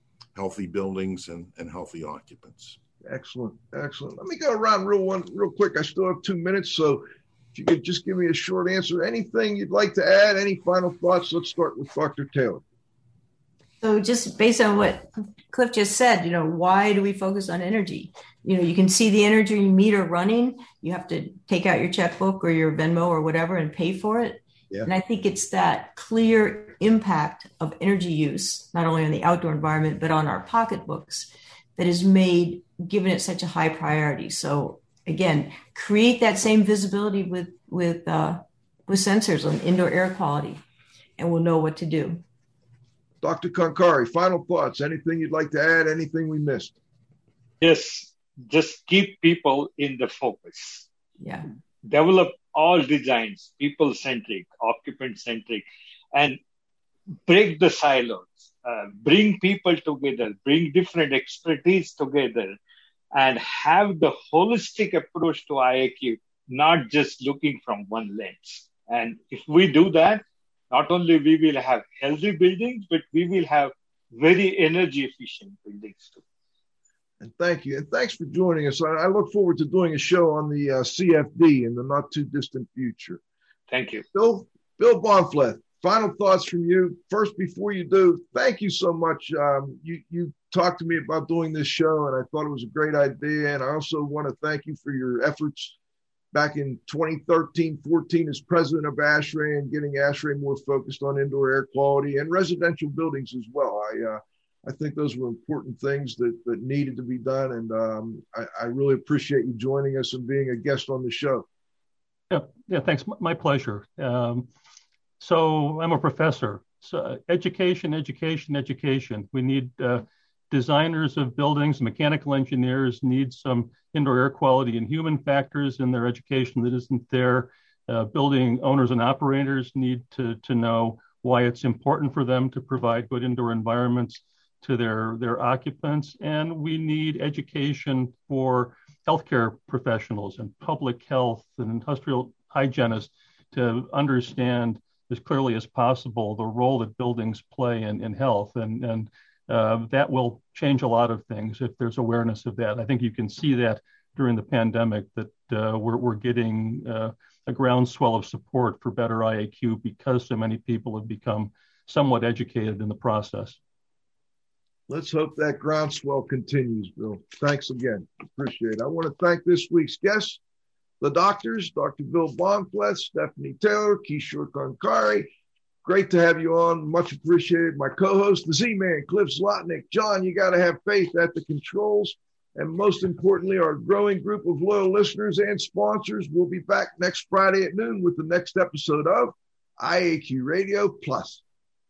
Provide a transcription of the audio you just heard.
healthy buildings and, and healthy occupants. Excellent, excellent. Let me go around real one real quick. I still have two minutes, so if you could just give me a short answer. Anything you'd like to add? Any final thoughts? Let's start with Dr. Taylor. So just based on what Cliff just said, you know, why do we focus on energy? You know, you can see the energy meter running. You have to take out your checkbook or your Venmo or whatever and pay for it. Yeah. And I think it's that clear impact of energy use, not only on the outdoor environment, but on our pocketbooks that has made given it such a high priority. So again, create that same visibility with with uh, with sensors on indoor air quality, and we'll know what to do. Dr. Khankari, final thoughts. Anything you'd like to add? Anything we missed? Yes, just keep people in the focus. Yeah. Develop all designs, people centric, occupant centric, and break the silos. Uh, bring people together, bring different expertise together, and have the holistic approach to IAQ, not just looking from one lens. And if we do that, not only we will have healthy buildings, but we will have very energy efficient buildings too. And thank you. And thanks for joining us. I, look forward to doing a show on the uh, CFD in the not too distant future. Thank you. Bill, Bill Bahnfleth, final thoughts from you. First, before you do, thank you so much. Um, you, you talked to me about doing this show, and I thought it was a great idea. And I also want to thank you for your efforts back in 2013 14 as president of ASHRAE and getting ASHRAE more focused on indoor air quality and residential buildings as well. I, uh, I think those were important things that, that needed to be done. And um, I, I, really appreciate you joining us and being a guest on the show. Yeah, yeah thanks. My pleasure. Um, so I'm a professor. So education, education, education. We need uh, designers of buildings, mechanical engineers need some indoor air quality and human factors in their education that isn't there. Uh, building owners and operators need to, to know why it's important for them to provide good indoor environments to their, their occupants. And we need education for healthcare professionals and public health and industrial hygienists to understand as clearly as possible the role that buildings play in, health. And, uh, that will change a lot of things if there's awareness of that. I think you can see that during the pandemic that uh, we're, getting uh, a groundswell of support for better IAQ because so many people have become somewhat educated in the process. Let's hope that groundswell continues, Bill. Thanks again. Appreciate it. I want to thank this week's guests, the doctors, Dr. Bill Bahnfleth, Stephanie Taylor, Kishore Khankari, Great to have you on. Much appreciated. My co-host, the Z-Man, Cliff Zlotnik. John, you got to have faith at the controls. And most importantly, our growing group of loyal listeners and sponsors will be back next Friday at noon with the next episode of IAQ Radio Plus.